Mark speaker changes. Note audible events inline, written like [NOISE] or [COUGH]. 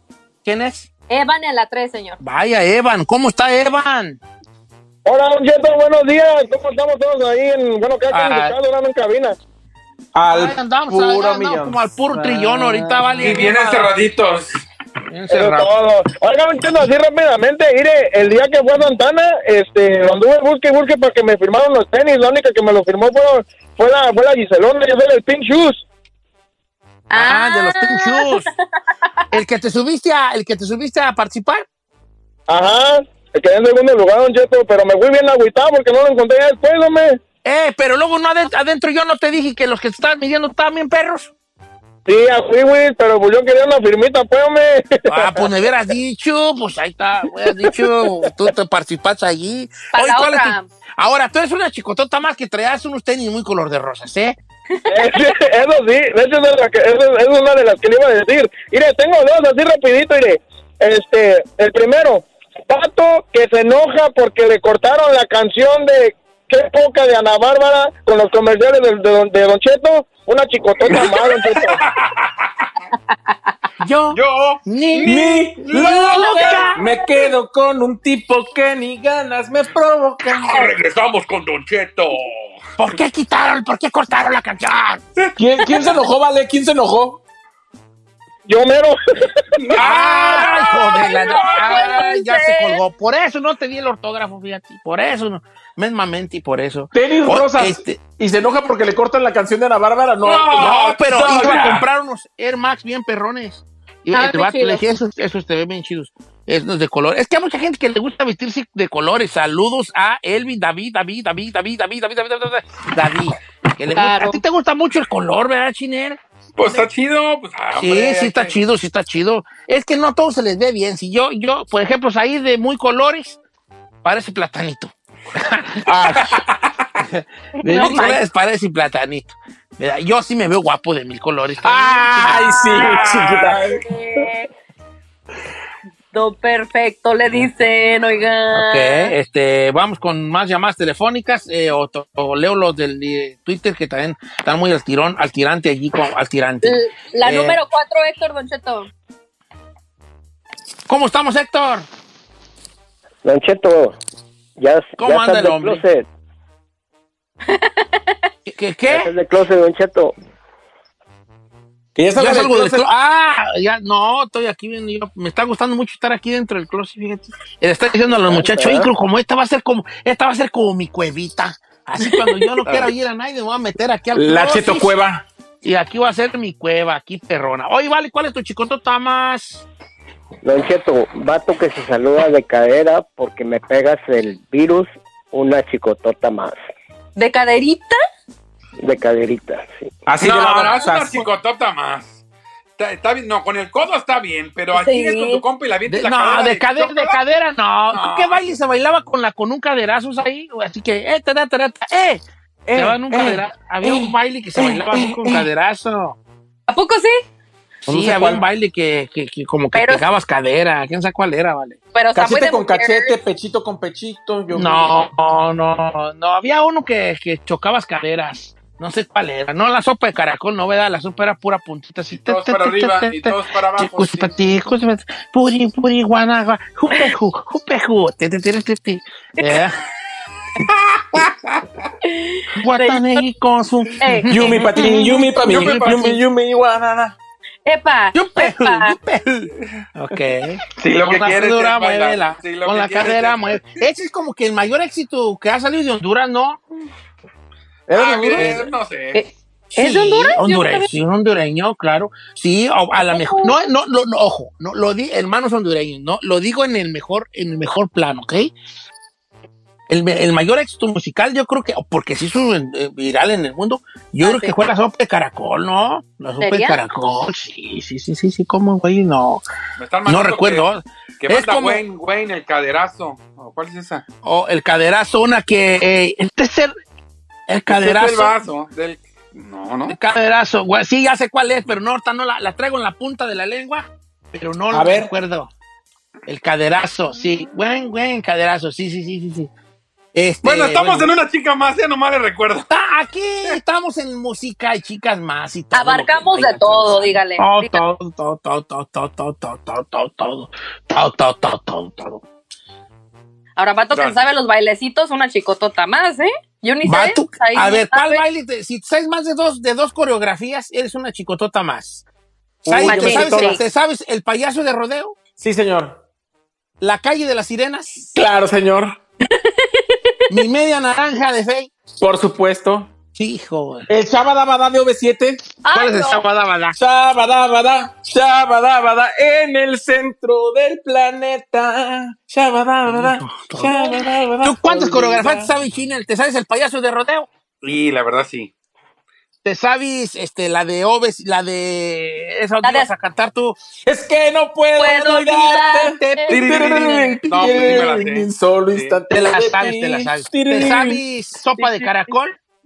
Speaker 1: ¿Quién es?
Speaker 2: Evan en la 3, señor.
Speaker 1: Vaya, Evan, ¿cómo está Evan?
Speaker 3: Hola, Don Cheto, buenos días. ¿Cómo estamos todos ahí? En, bueno, ¿qué
Speaker 1: Ajá.
Speaker 3: hacen ahora en cabina?
Speaker 1: Ahí andamos, ahí andamos como al puro trillón ahorita, vale. Ah,
Speaker 3: Y bien encerraditos.
Speaker 1: Bien
Speaker 3: Eso es
Speaker 1: cerrado.
Speaker 3: todo. Oiga, Don Cheto, así rápidamente, mire, el día que fue a Santana, este, lo anduve busque y busque para que me firmaron los tenis. La única que me lo firmó fue, fue, la, fue la Giselona, yo soy el Pink Shoes.
Speaker 1: Ah, de los Pink Shoes. El que te subiste a, el que te subiste a participar.
Speaker 3: Ajá, me quedé en segundo lugar, Don Cheto, pero me fui bien agüitado porque no lo encontré ya después, hombre.
Speaker 1: Eh, pero luego no adentro, adentro yo no te dije que los que te estaban midiendo estaban bien perros.
Speaker 3: Sí, así, güey, pero pues yo quería una firmita, pues, hombre.
Speaker 1: Ah, pues me hubieras dicho, pues ahí está, me hubieras dicho, tú te participas allí.
Speaker 2: Para la
Speaker 1: ¿cuál es
Speaker 2: otra.
Speaker 1: tu- Ahora, tú eres una chicotota más que traías unos tenis muy color de rosas, ¿eh?
Speaker 3: Eso sí, de hecho esa es, la que- esa es- es una de las que le iba a decir. Mire, tengo dos así rapidito, mire. Este, el primero, Pato que se enoja porque le cortaron la canción de Qué poca de Ana Bárbara con los comerciales de, de don, de Don Cheto. Una chicotota más, Don Cheto.
Speaker 1: Yo,
Speaker 4: yo
Speaker 1: ni,
Speaker 5: ni
Speaker 4: loca.
Speaker 5: loca. Me quedo con un tipo que ni ganas me provoca.
Speaker 4: Ah, Regresamos con Don Cheto.
Speaker 1: ¿Por qué quitaron, por qué cortaron la
Speaker 5: [LAUGHS]
Speaker 1: canción?
Speaker 5: ¿Quién, quién se enojó, Vale? ¿Quién se enojó?
Speaker 3: Yo mero.
Speaker 1: ¡Ay, hijo de la-
Speaker 5: Ay, no,
Speaker 1: Ay, ya
Speaker 5: puede
Speaker 1: se
Speaker 5: ser.
Speaker 1: colgó. Por eso no te di el ortógrafo, fíjate. Por eso, no. Mesmamente y por eso.
Speaker 5: Tenis
Speaker 4: Oh,
Speaker 1: Por-
Speaker 5: rosas.
Speaker 1: este-
Speaker 5: Y se enoja porque le cortan la canción de Ana Bárbara. No,
Speaker 1: No, no, pero
Speaker 5: no,
Speaker 1: iba
Speaker 5: ya.
Speaker 1: a comprar unos Air Max bien perrones. Y
Speaker 5: Ah,
Speaker 1: el vato
Speaker 5: bien
Speaker 1: le dije,
Speaker 5: chidos.
Speaker 1: esos, esos te ven bien chidos. Esos de color. Es que hay mucha gente que le gusta vestirse de colores. Saludos a Elvin, David, David, David, David, David, David, David, David, David. David. Que le gusta-
Speaker 4: Claro.
Speaker 1: A ti te gusta mucho el color, ¿verdad, Chiner?
Speaker 4: Pues está chido. Pues, ah,
Speaker 1: Sí,
Speaker 4: hombre,
Speaker 1: sí está
Speaker 4: que-
Speaker 1: chido, sí está chido. Es que no a todos se les ve bien. Si yo, yo, por ejemplo, ahí de muy colores, parece platanito. [LAUGHS] de
Speaker 4: Ah, No
Speaker 1: mil colores parece platanito. Mira, yo sí me veo guapo de mil colores.
Speaker 4: Ah.
Speaker 5: ¡Ay,
Speaker 2: [LAUGHS]
Speaker 5: sí!
Speaker 1: Ay.
Speaker 2: Do perfecto, le dicen, oiga.
Speaker 1: Ok, este, vamos con más llamadas telefónicas eh, o, to- o leo los del eh, Twitter que también están muy al tirón, al tirante allí, con, al tirante.
Speaker 2: L- La
Speaker 1: Eh,
Speaker 2: número cuatro, Héctor Don Cheto.
Speaker 1: ¿Cómo estamos, Héctor?
Speaker 6: Don Cheto, ya,
Speaker 1: ¿Cómo
Speaker 6: ya
Speaker 1: anda
Speaker 6: sal
Speaker 1: el
Speaker 6: del
Speaker 1: hombre?
Speaker 6: closet.
Speaker 1: ¿Qué? qué?
Speaker 6: Ya sal del closet, Don Cheto.
Speaker 5: Que ya
Speaker 1: salgo
Speaker 6: del
Speaker 1: del
Speaker 6: closet.
Speaker 1: clo- Ah, ya, no, estoy aquí. bien, yo- me está gustando mucho estar aquí dentro del closet, fíjate. Eh, Le está diciendo a los muchachos, "Oye, creo como esta va a ser como, esta va a ser como mi cuevita. Así cuando yo
Speaker 5: [LAUGHS]
Speaker 1: no quiera ir a nadie, me voy a meter aquí al
Speaker 5: La
Speaker 1: closet.
Speaker 5: Cheto Cueva.
Speaker 1: Y aquí va a ser mi cueva, aquí perrona. Oye, vale, ¿cuál es tu chicotota más?
Speaker 6: Don Cheto, vato que se saluda de cadera porque me pegas el virus, una chicotota más.
Speaker 2: ¿De caderita?
Speaker 6: De caderita, sí.
Speaker 5: Así
Speaker 4: no,
Speaker 5: que la
Speaker 4: no, es
Speaker 5: abrazas.
Speaker 4: una chicotota más. Está, está bien, no, con el codo está bien, pero aquí
Speaker 1: Sí.
Speaker 4: es con tu compa y la viente
Speaker 1: De-
Speaker 4: la
Speaker 1: no, de cadera, de
Speaker 4: chócala.
Speaker 1: cadera, no.
Speaker 4: No.
Speaker 1: ¿Tú qué baile se bailaba con la con un caderazo ahí? Así que, eh, ta, ta, ta, ta, eh.
Speaker 5: Eh,
Speaker 1: Se daban un
Speaker 5: eh,
Speaker 1: cadera- Había un baile que se bailaba así con caderazo.
Speaker 2: ¿A poco sí?
Speaker 5: No
Speaker 1: Sí,
Speaker 5: sé
Speaker 1: había
Speaker 5: cuál.
Speaker 1: un baile que, que- que como que
Speaker 2: Pero-
Speaker 1: pegabas cadera. ¿Quién sabe cuál era, vale?
Speaker 2: Pero está muy
Speaker 5: Cachete
Speaker 2: de
Speaker 5: con
Speaker 2: mujer.
Speaker 5: cachete, pechito con pechito. Yo
Speaker 1: No, no, no, no. Había uno que, que chocabas caderas. No sé cuál era. No, la sopa de caracol, no, ¿verdad? La sopa era pura puntita. Así.
Speaker 4: Todos para arriba y todos para abajo. sí.
Speaker 1: Cusipaticos, puri, puri, guanaga, jupeju, jupeju, te, te, te, te, te. Eh.
Speaker 4: [LAUGHS]
Speaker 1: Guatanegui con su...
Speaker 2: Eh.
Speaker 5: Yumi pa' ti, yumi pa' mí,
Speaker 1: Yumi pa'
Speaker 5: yumi,
Speaker 1: ti.
Speaker 5: yumi, guanana.
Speaker 2: Epa,
Speaker 1: Yupeju,
Speaker 2: epa.
Speaker 1: Ok.
Speaker 4: Sí, lo que
Speaker 1: Con la
Speaker 4: quieres
Speaker 1: cintura,
Speaker 4: es bailar.
Speaker 1: muévela.
Speaker 4: Sí, lo
Speaker 1: Con
Speaker 4: que
Speaker 1: la
Speaker 4: quieres
Speaker 1: cadera,
Speaker 4: es-
Speaker 1: mueve. Ese es como que el mayor éxito que ha salido de Honduras, ¿no?
Speaker 5: Era
Speaker 4: Ah,
Speaker 5: de
Speaker 4: mire,
Speaker 5: Honduras.
Speaker 4: no sé.
Speaker 1: eh,
Speaker 2: ¿Es de Honduras? Yo
Speaker 1: hondureño,
Speaker 2: nunca
Speaker 1: sí, un hondureño, claro. Sí, o- a la mejor. No, no, no, no, ojo, no, lo di, hermanos hondureños, no, lo digo en el mejor, en el mejor plano, ¿ok? El, me- el mayor éxito musical, yo creo que, porque se hizo eh, viral en el mundo, yo
Speaker 2: Ah,
Speaker 1: creo
Speaker 2: sí.
Speaker 1: que fue la sopa de caracol, ¿no? La sopa de
Speaker 2: ¿Sería?
Speaker 1: caracol, sí, sí, sí, sí, sí, como, güey, no.
Speaker 4: Me están
Speaker 1: No
Speaker 4: mandando
Speaker 1: recuerdo.
Speaker 4: Que, que
Speaker 1: Es
Speaker 4: manda
Speaker 1: como-
Speaker 4: Wayne, Wayne, el caderazo. Oh, ¿Cuál es esa?
Speaker 1: O el caderazo, una que, eh, el tercer, el caderazo.
Speaker 4: Es el vaso. Del... No, no.
Speaker 1: El caderazo, güey. Sí, ya sé cuál es, pero no, ahorita no la, la traigo en la punta de la lengua, pero no
Speaker 5: A
Speaker 1: la
Speaker 5: ver.
Speaker 1: recuerdo. El caderazo, sí. Buen, buen caderazo, sí, sí, sí, sí. sí. Este,
Speaker 4: Bueno, estamos en una chica más, ya nomás le recuerdo.
Speaker 1: Está- aquí estamos en música y chicas más y todo lo que
Speaker 2: Abarcamos
Speaker 1: tenga
Speaker 2: de todo,
Speaker 1: que ver.
Speaker 2: dígale.
Speaker 1: Todo, todo, todo, todo, todo, todo, todo, todo, todo, todo, todo, todo, todo, todo.
Speaker 2: Ahora, vato que
Speaker 1: Claro.
Speaker 2: sabe los bailecitos, una chicotota más, ¿eh? Yo ni sé.
Speaker 1: Vato,
Speaker 2: ahí
Speaker 1: a
Speaker 2: no
Speaker 1: ver, ¿cuál
Speaker 2: sabe.
Speaker 1: baile? te- si sabes más de dos, de dos coreografías, eres una chicotota más.
Speaker 5: Uy,
Speaker 1: ¿Sabes,
Speaker 5: yo
Speaker 1: te
Speaker 5: me sé
Speaker 1: sabes-
Speaker 5: todas.
Speaker 1: te sabes el payaso de rodeo?
Speaker 5: Sí, señor.
Speaker 1: ¿La calle de las sirenas?
Speaker 2: [LAUGHS]
Speaker 5: Claro, señor.
Speaker 1: ¿Mi media naranja de fe?
Speaker 5: Por supuesto.
Speaker 1: Hijo.
Speaker 5: El Shabadabada de OV7.
Speaker 2: Ah,
Speaker 1: ¿Cuál es el Shabadabada?
Speaker 5: Shabadabada, Shabadabada, en el centro del planeta. Shabadabada, Shabadabada.
Speaker 1: ¿Tú cuántas coreografías sabes, China? ¿Te sabes el payaso de rodeo?
Speaker 4: Sí, la verdad sí.
Speaker 1: ¿Te sabes este, la de Oves, la de... Esa
Speaker 2: La
Speaker 1: la
Speaker 2: de-
Speaker 1: a cantar tú.
Speaker 5: Es que no puedo,
Speaker 2: Puedo Este, olvidarte.
Speaker 5: olvidarte.
Speaker 4: No, pues sí me la sé.
Speaker 5: En solo instante
Speaker 1: Te la
Speaker 5: de
Speaker 1: sabes,
Speaker 5: ti.
Speaker 1: te la sabes. ¿Te sabes sopa de caracol?